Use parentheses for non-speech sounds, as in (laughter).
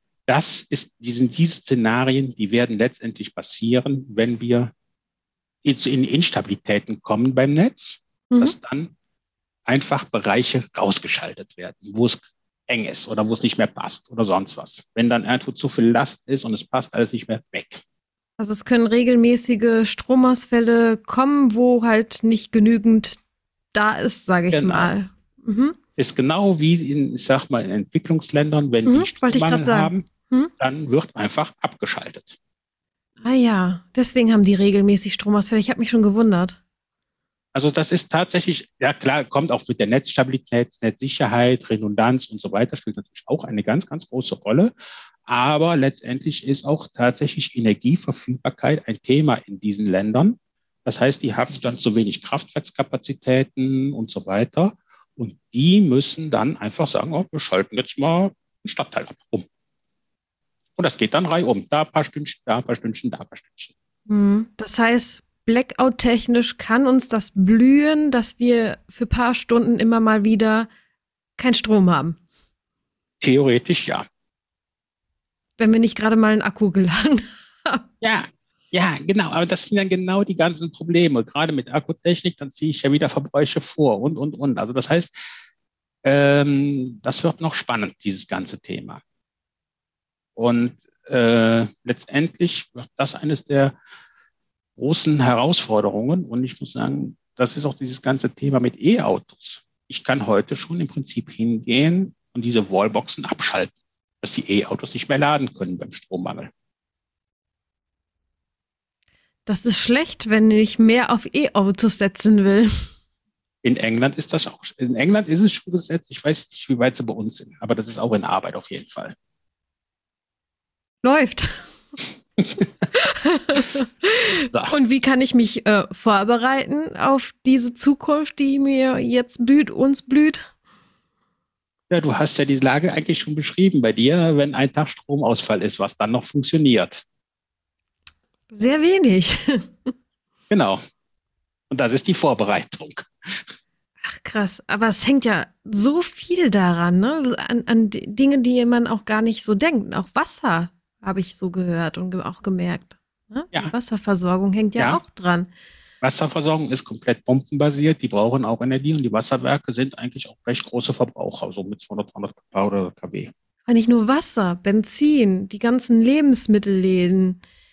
das ist, die sind diese Szenarien, die werden letztendlich passieren, wenn wir in Instabilitäten kommen beim Netz, mhm. dass dann einfach Bereiche rausgeschaltet werden, wo es eng ist oder wo es nicht mehr passt oder sonst was. Wenn dann irgendwo zu viel Last ist und es passt alles nicht mehr weg. Also es können regelmäßige Stromausfälle kommen, wo halt nicht genügend da ist, sage ich genau. mal. Mhm. Ist genau wie in, ich sag mal, in Entwicklungsländern, wenn mhm, die Strommangel haben, mhm. dann wird einfach abgeschaltet. Ah ja, deswegen haben die regelmäßig Stromausfälle. Ich habe mich schon gewundert. Also das ist tatsächlich, ja klar, kommt auch mit der Netzstabilität, Netzsicherheit, Redundanz und so weiter, spielt natürlich auch eine ganz, ganz große Rolle. Aber letztendlich ist auch tatsächlich Energieverfügbarkeit ein Thema in diesen Ländern. Das heißt, die haben dann zu wenig Kraftwerkskapazitäten und so weiter. Und die müssen dann einfach sagen, oh, wir schalten jetzt mal einen Stadtteil ab um. Und das geht dann reihum. Da ein paar Stündchen, da ein paar Stündchen, da ein paar Stündchen. Hm, das heißt, Blackout-technisch kann uns das blühen, dass wir für ein paar Stunden immer mal wieder keinen Strom haben. Theoretisch ja. Wenn wir nicht gerade mal einen Akku geladen (laughs) haben. Ja, ja, genau. Aber das sind ja genau die ganzen Probleme. Gerade mit Akkutechnik, dann ziehe ich ja wieder Verbräuche vor und, und, und. Also das heißt, ähm, das wird noch spannend, dieses ganze Thema. Und äh, letztendlich wird das eines der großen Herausforderungen. Und ich muss sagen, das ist auch dieses ganze Thema mit E-Autos. Ich kann heute schon im Prinzip hingehen und diese Wallboxen abschalten, dass die E-Autos nicht mehr laden können beim Strommangel. Das ist schlecht, wenn ich mehr auf E-Autos setzen will. In England ist das auch. In England ist es schon gesetzt. Ich weiß nicht, wie weit sie bei uns sind, aber das ist auch in Arbeit auf jeden Fall. Läuft. (laughs) Und wie kann ich mich äh, vorbereiten auf diese Zukunft, die mir jetzt blüht, uns blüht? Ja, du hast ja die Lage eigentlich schon beschrieben bei dir, wenn ein Tag Stromausfall ist, was dann noch funktioniert. Sehr wenig. (laughs) genau. Und das ist die Vorbereitung. Ach krass, aber es hängt ja so viel daran, ne? An, an Dinge, die man auch gar nicht so denkt. Auch Wasser habe ich so gehört und auch gemerkt. Ne? Ja. Die Wasserversorgung hängt ja, ja, auch dran. Wasserversorgung ist komplett pumpenbasiert, die brauchen auch Energie und die Wasserwerke sind eigentlich auch recht große Verbraucher, so mit 200, 300 kW. Aber nicht nur Wasser, Benzin, die ganzen Lebensmittelläden.